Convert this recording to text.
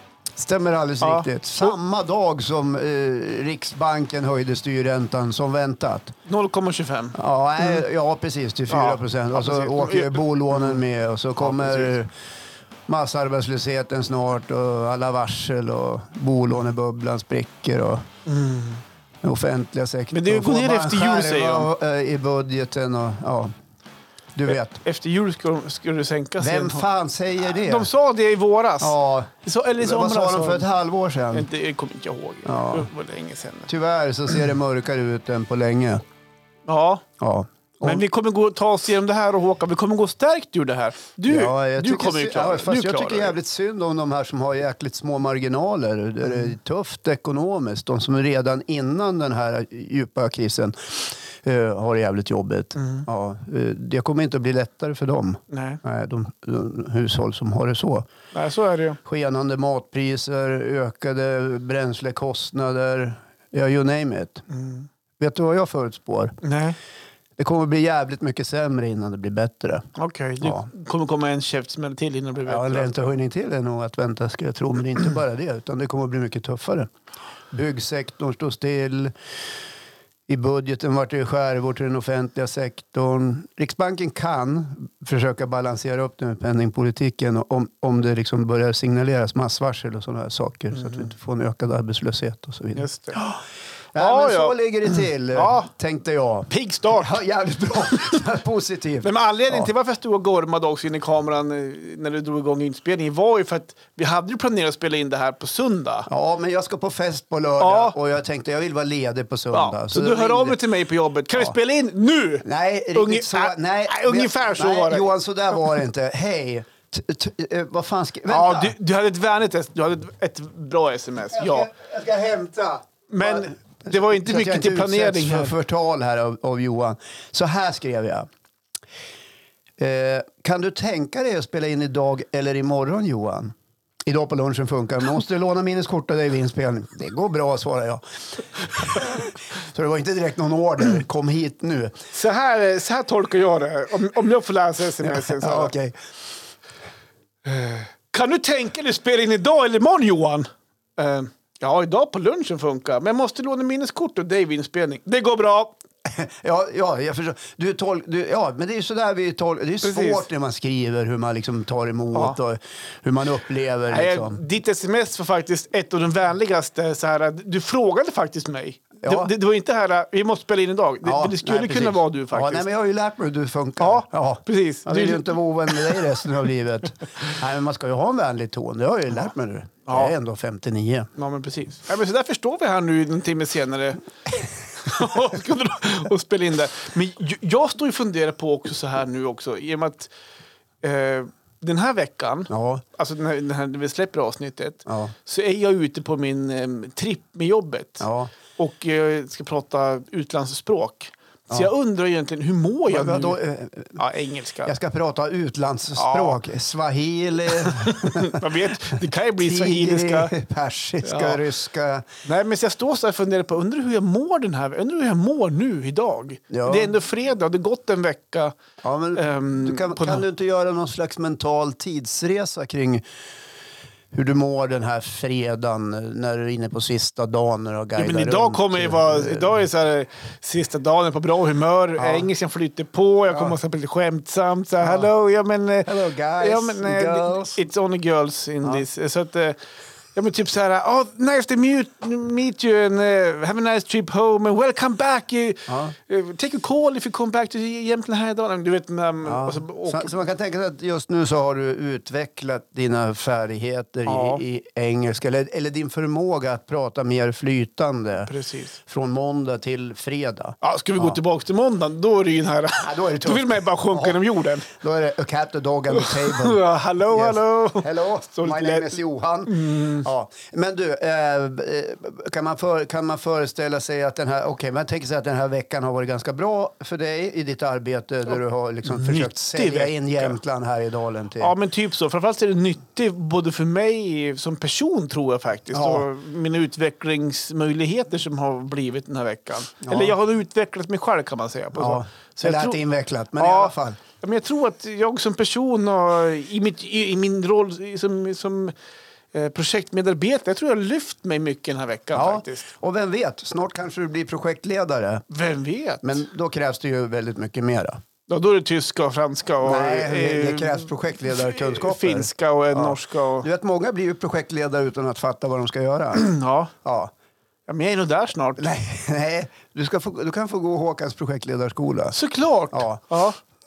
Stämmer alldeles Ja. riktigt. Samma dag som eh, Riksbanken höjde styrräntan som väntat. 0,25. Ja, nej, ja precis, till 4 Mm. Ja, procent. ja, och så precis. åker ju bolånen med och så kommer massarbetslösheten snart och alla varsel och bolånebubblan spricker. Och... Den offentliga sektorn. Mm. Men det går får ner man efter jul, skärva, säger eh, I budgeten och ja, du vet. Efter jul skulle de- skulle det sänkas Vem igen. fan säger det? De sa det i våras. ja, Så, eller i vad somras. sa de sa för ett halvår sedan? Inte- Jag kommer inte ihåg. Ja. Det var länge sedan. Tyvärr så ser det mörkare ut än på länge. Ja, Ja. Och- men vi kommer gå ta oss igenom det här och Håkan, vi kommer gå stärkt ur det här. Du, Ja, jag du tycker kommer ju sy- klara ja, det. fast Du Jag klarar tycker det. jävligt synd om de här som har jäkligt små marginaler. Där det Mm. är tufft ekonomiskt. De som redan innan den här djupa krisen eh, har det jävligt jobbigt. Mm. Ja, eh, det kommer inte att bli lättare för dem. Nej. Nej, de, de hushåll som har det så. Nej, så är det ju. Skenande matpriser, ökade bränslekostnader. Ja, you name it. Vet du vad jag förutspår? Nej, Det kommer att bli jävligt mycket sämre innan det blir bättre. okej. Ja. Det kommer komma en käftsmäll till innan det blir Ja, en bättre. räntehöjning till är nog att vänta ska jag tro. Men det är inte bara det, utan det kommer att bli mycket tuffare. Mm. Byggsektorn står still. I budgeten vart det skärvor till den offentliga sektorn. Riksbanken kan försöka balansera upp det med penningpolitiken om, om det liksom börjar signaleras massvarsel och sådana här saker så Mm. att vi inte får en ökad arbetslöshet och så vidare. Just det. Ja, men Ja, ja. Så ligger det till, Ja. tänkte jag. Pigg start! Ja, jävligt bra. Positivt. Men med anledningen Ja. till varför jag stod och gormade också in i kameran eh, när du drog igång inspelningen var ju för att vi hade ju planerat att spela in det här på söndag. Ja, men jag ska på fest på lördag Ja. och jag tänkte jag vill vara ledig på söndag. Ja, så då du hör ringde- av dig till mig på jobbet. Kan vi spela in nu? Nej, riktigt Unge- så. äh, nej, äh, ungefär så nej, var det. Johan, så där var det inte. Hej, t- t- eh, vad fan ska... Vänta. Ja, du, du hade ett vänligt sms. Du hade ett, ett bra sms, jag, ja. ska, jag ska hämta. Bara- Men det var ju inte så att mycket jag till planering utsätts här. för förtal här av, av Johan. Så här skrev jag. Eh, kan du tänka dig att spela in idag eller imorgon Johan? Idag på lunchen funkar men Måste du låna minneskort av dig vid inspelning? Det går bra, svarar jag. Så det var inte direkt någon order. Kom hit nu. Så här, så här tolkar jag det, om, om jag får läsa sms. Så Ja, här. okej. Kan du tänka dig att spela in idag eller imorgon Johan? Eh, ja, idag på lunchen funkar, men jag måste låna minneskort och dig vid inspelning. Det går bra. Ja, ja, jag förstår. Du tol- du, ja, men det är ju sådär vi tolkar. Det är ju Precis. svårt när man skriver hur man liksom tar emot och hur man upplever. Nej, Liksom. Eh, ditt sms var faktiskt ett av de vänligaste. Så här, du frågade faktiskt mig. Ja. Det, det, det var inte här, eh, vi måste spela in idag. Det, Ja, det skulle nej, kunna precis. vara du Ja, faktiskt. nej, men jag har ju lärt mig hur du funkar. Ja, precis. Jag vill Du- ju inte vara ovän med dig resten av livet. nej, men man ska ju ha en vänlig ton. Det har jag ju lärt mig nu. Ja. Jag är ändå 59. Ja, men precis. Ja, men så därför står vi här nu en timme senare och, ska dra- och spela in det. Men ju- jag står ju och funderar på också så här nu också, i och med att eh, den här veckan, Ja, alltså den här, den här, när vi släpper avsnittet, ja, så är jag ute på min eh, tripp med jobbet ja. och eh, ska prata utlandsspråk. Så Ja. jag undrar egentligen, hur mår jag Men då, nu? eh, Ja, engelska. jag ska prata utlandsspråk. Swahili, Man vet, det kan ju bli swahiliska. tigri, persiska, Ja. ryska. Nej, men så jag står så här och funderar på undrar hur jag mår den här undrar hur jag mår nu idag. Ja. Det är ändå fredag, det har gått en vecka. Ja, men ehm, du kan på kan den- du inte göra någon slags mental tidsresa kring hur du mår den här fredagen eh, när du är inne på sista dagen när du har Jo, guidat men idag runt? kommer ju vara, Eh, idag är det så här, sista dagen på bra humör, engelskan flyter på, jag kommer Ja. att bli lite skämtsamt. Så här, Hello, ja men... eh, Hello guys, ja, men, eh, girls. It's only girls in this. Eh, Så att, eh, ja men typ så här, oh, nice to meet, meet you and eh, have a nice trip home and welcome back. You, eh, take a call if you come back to Jämtland här idag. Du vet, men, Ja. och så, och, så, så man kan tänka sig att just nu så har du utvecklat dina färdigheter Ja. i, i engelska eller, eller din förmåga att prata mer flytande precis. från måndag till fredag. Ja, ska vi gå tillbaka till måndagen, då är det ju den här... då är det då vill tufft. man ju bara sjunka genom jorden. Då är det a cat, a dog and a table. Ja, hallå, hallå! Hello, Oh, Så my lite name lätt. Mm. is Johan. Ja. Men du, eh, kan, man för, kan man föreställa sig att den här... Okej, men tänk sig att den här veckan har varit ganska bra för dig i ditt arbete där du har liksom försökt Nyttig sälja in vecka. Jämtland här i dalen till... Ja, men typ så. Framförallt är det nyttigt både för mig som person, tror jag faktiskt, Ja. och mina utvecklingsmöjligheter som har blivit den här veckan. Ja. Eller jag har utvecklat mig själv kan man säga. På Ja. så. Så Det jag lät tror- invecklat, men i Ja. alla fall. Ja, men jag tror att jag som person och i, mitt, i, i min roll som, som eh, projektmedarbetare, jag tror jag har lyft mig mycket den här veckan Ja. faktiskt. Och vem vet, snart kanske du blir projektledare. Vem vet? Men då krävs det ju väldigt mycket mera. ja, då är det tyska och franska och Nej, det- det eh, krävs projektledarkunskaper. Finska och en Ja. norska. Och, Du vet, många blir ju projektledare utan att fatta vad de ska göra. ja. Ja. ja, men jag är nog där snart. Nej, nej. Du, ska få, du kan få gå Håkans projektledarskola. Såklart! Ja. Ja.